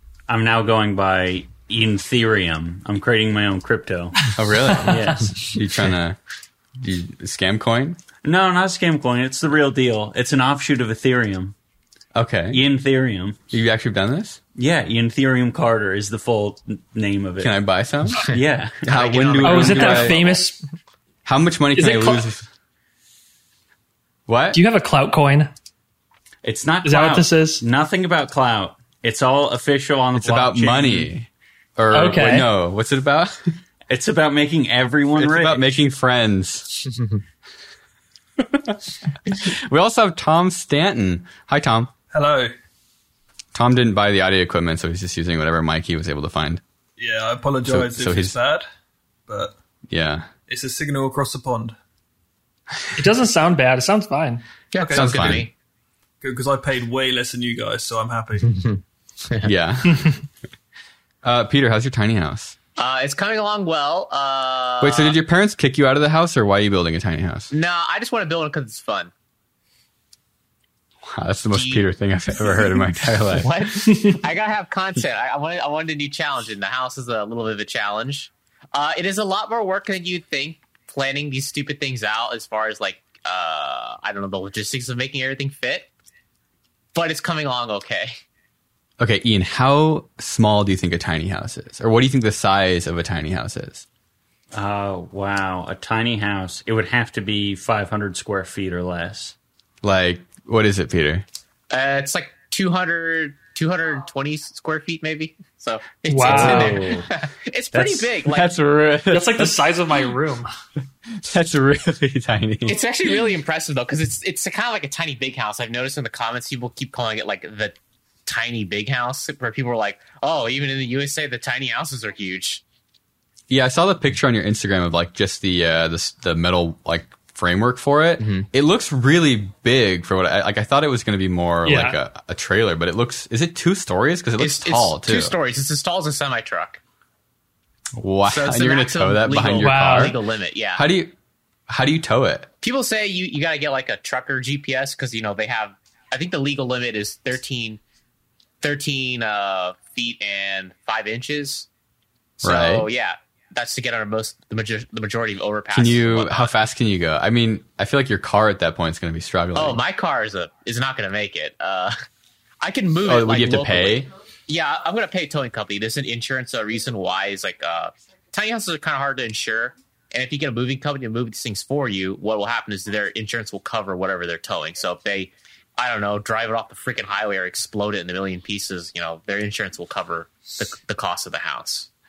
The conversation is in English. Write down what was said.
I'm now going by Ethereum. I'm creating my own crypto. Oh, really? Yes. you trying to you, scam coin? no, not scam coin. It's the real deal. It's an offshoot of Ethereum. Okay. Ethereum. You've actually done this? Yeah, Ethereum Carter is the full n- name of it. Can I buy some? yeah. How, get when on do, the- when Oh, is it do that I- famous? How much money Is can I it called- lose? What? Do you have a clout coin? It's not Is that clout. what this is? Nothing about clout. It's all official on the it's about blockchain. money. Or Okay. wait, no, what's it about? It's about making everyone It's rich. about making friends. we also have Tom Stanton. Hi, Tom. Hello. Tom didn't buy the audio equipment, so he's just using whatever mic he was able to find. Yeah, I apologise So- so if he's- it's bad, but Yeah. it's a signal across the pond It doesn't sound bad. It sounds fine. Yeah, Okay. Sounds sounds good fine. to me. because I paid way less than you guys, so I'm happy. Yeah. uh, Peter, how's your tiny house? Uh, it's coming along well. Uh, Wait, so did your parents kick you out of the house, or why are you building a tiny house? No, I just want to build it because it's fun. Wow, that's the most Peter thing I've ever heard in my entire life. What? I gotta have content. I, I wanted. I wanted a new challenge, and the house is a little bit of a challenge. Uh, it is a lot more work than you'd think planning these stupid things out, as far as like uh, I don't know the logistics of making everything fit. But it's coming along okay. Okay, Ian, how small do you think a tiny house is? Or what do you think the size of a tiny house is? oh, wow. A tiny house. It would have to be 500 square feet or less. Like, what is it, Peter? Uh, it's like 200, 220 square feet maybe. So it's, Wow. it's in there. It's pretty That's- big. Like That's really, That's like the size of my room. that's really tiny. It's actually really impressive though, because it's it's kind of like a tiny big house. I've noticed in the comments people keep calling it like the tiny big house, where people are like, "Oh, even in the USA, the tiny houses are huge." Yeah, I saw the picture on your Instagram of like just the uh, the, s- the metal like framework for it. Mm-hmm. It looks really big for what I like. I thought it was going to be more Yeah. like a, a trailer, but it looks. Is it two stories? Because it looks It's, tall it's too. two stories. It's as tall as a semi truck. Wow, So it's and the you're going to maximum tow that behind legal- your Wow. car. Legal limit, yeah. How do you how do you tow it? people say you you got to get like a trucker GPS because you know they have. I think the legal limit is 13, 13 uh, feet and five inches. So Right. yeah, that's to get on a most the, major, the majority of overpasses. Can and you? whatnot. How fast can you go? I mean, I feel like your car at that point is going to be struggling. Oh, my car is a is not going to make it. Uh, I can move Oh, it. would like, you have to locally. pay? Yeah, I'm going to pay towing company. There's an insurance uh, reason why is like uh, tiny houses are kind of hard to insure. And if you get a moving company to move these things for you, what will happen is their insurance will cover whatever they're towing. So if they, I don't know, drive it off the freaking highway or explode it in a million pieces, you know, their insurance will cover the, the cost of the house.